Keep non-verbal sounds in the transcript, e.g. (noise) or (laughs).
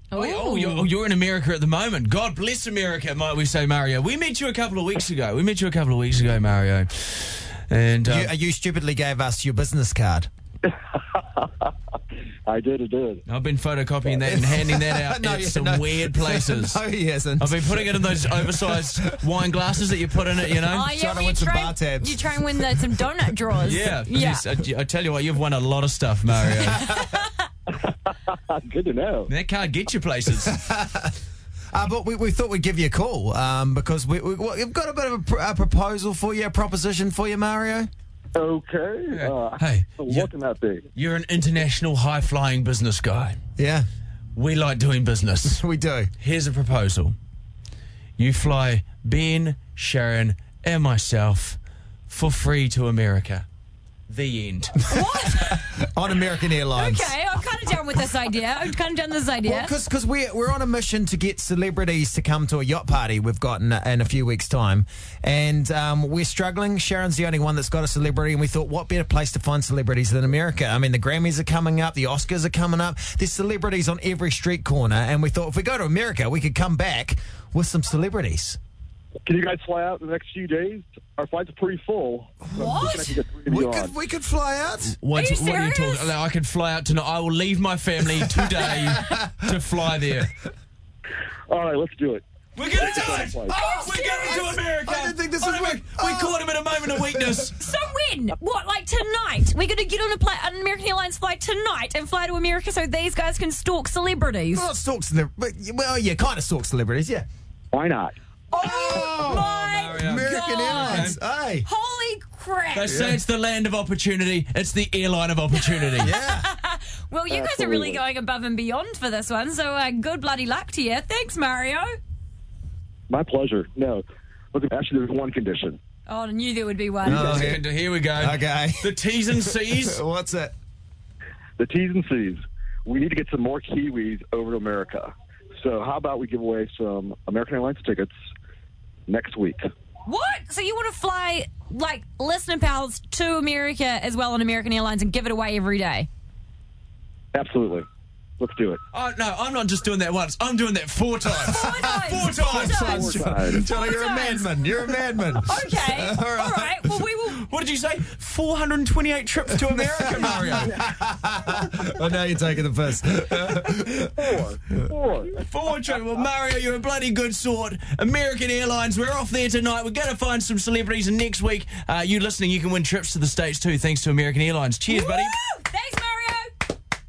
Oh, oh, you're, oh, you're in America at the moment. God bless America, might we say, Mario. We met you a couple of weeks ago. We met you a couple of weeks ago, Mario. And uh, You, uh, you stupidly gave us your business card. I did, I did. I've been photocopying (laughs) that and handing that out at you- some no. weird (laughs) places. no, he hasn't. I've been putting it in those oversized wine glasses that you put in it, you know? Oh, Trying to well, win some try, bar tabs. uh, You try and win the, some (laughs) donut drawers. Yeah, Yeah. Jeez, I, I tell you what, you've won a lot of stuff, Mario. Good to know. that can't get you places. Uh, but we, we thought we'd give you a call um, because we, we, we've got a bit of a, pr- a proposal for you, a proposition for you, Mario. Okay. Uh, Hey, so you- what can that be? You're an international high flying business guy. Yeah, We like doing business. we do. Here's a proposal you fly Ben, Sharon, and myself for free to America. The end. on American Airlines. Okay, I'm kind of down with this idea. I'm kind of down with this idea. Because we're, we're on a mission to get celebrities to come to a yacht party we've got in, in a few weeks' time. And um, we're struggling. Sharon's the only one that's got a celebrity. And we thought, what better place to find celebrities than America? I mean, the Grammys are coming up, the Oscars are coming up. There's celebrities on every street corner. And we thought, if we go to America, we could come back with some celebrities. Can you guys fly out in the next few days? Our flights are pretty full. So I'm just gonna have to get 3D on. we could fly out. What, what are you talking? I can fly out tonight. I will leave my family today (laughs) to fly there. All right, let's do it. We're gonna do it. Oh, we're going to America. I didn't think this was We caught him in a moment of weakness. So when? What? Like tonight? We're gonna get on a pla- an American Airlines flight tonight and fly to America so these guys can stalk celebrities. Well, not stalk celebrities. Well, yeah, kind of stalk celebrities, yeah. Why not? Oh, my American God. Airlines. Hey. Holy crap! They say it's the land of opportunity. It's the airline of opportunity. yeah. (laughs) Well, you guys are really going above and beyond for this one, so uh, good bloody luck to you. Thanks, Mario. My pleasure. No. Look, actually, there's one condition. Oh, I knew there would be one. Oh, here. here we go. Okay. The T's and (laughs) C's. What's it? The T's and C's. We need to get some more Kiwis over to America. So, how about we give away some American Airlines tickets next week? What? So you want to fly like listener pals to America as well on American Airlines and give it away every day? Absolutely. Let's do it. Oh, no, I'm not just doing that once. I'm doing that four times. four times. (laughs) Four times. times. Johnny, you're a madman. You're a madman. Okay. All right. Well, we will. What did you say? 428 trips to (laughs) America, Mario. Well, Oh, now you're taking the piss. Four. Four trips. Well, Mario, you're a bloody good sort. American Airlines, we're off there tonight. We're going to find some celebrities, and next week, uh, you listening, you can win trips to the States too, thanks to American Airlines. Cheers, buddy. Woo! Thanks, Mario.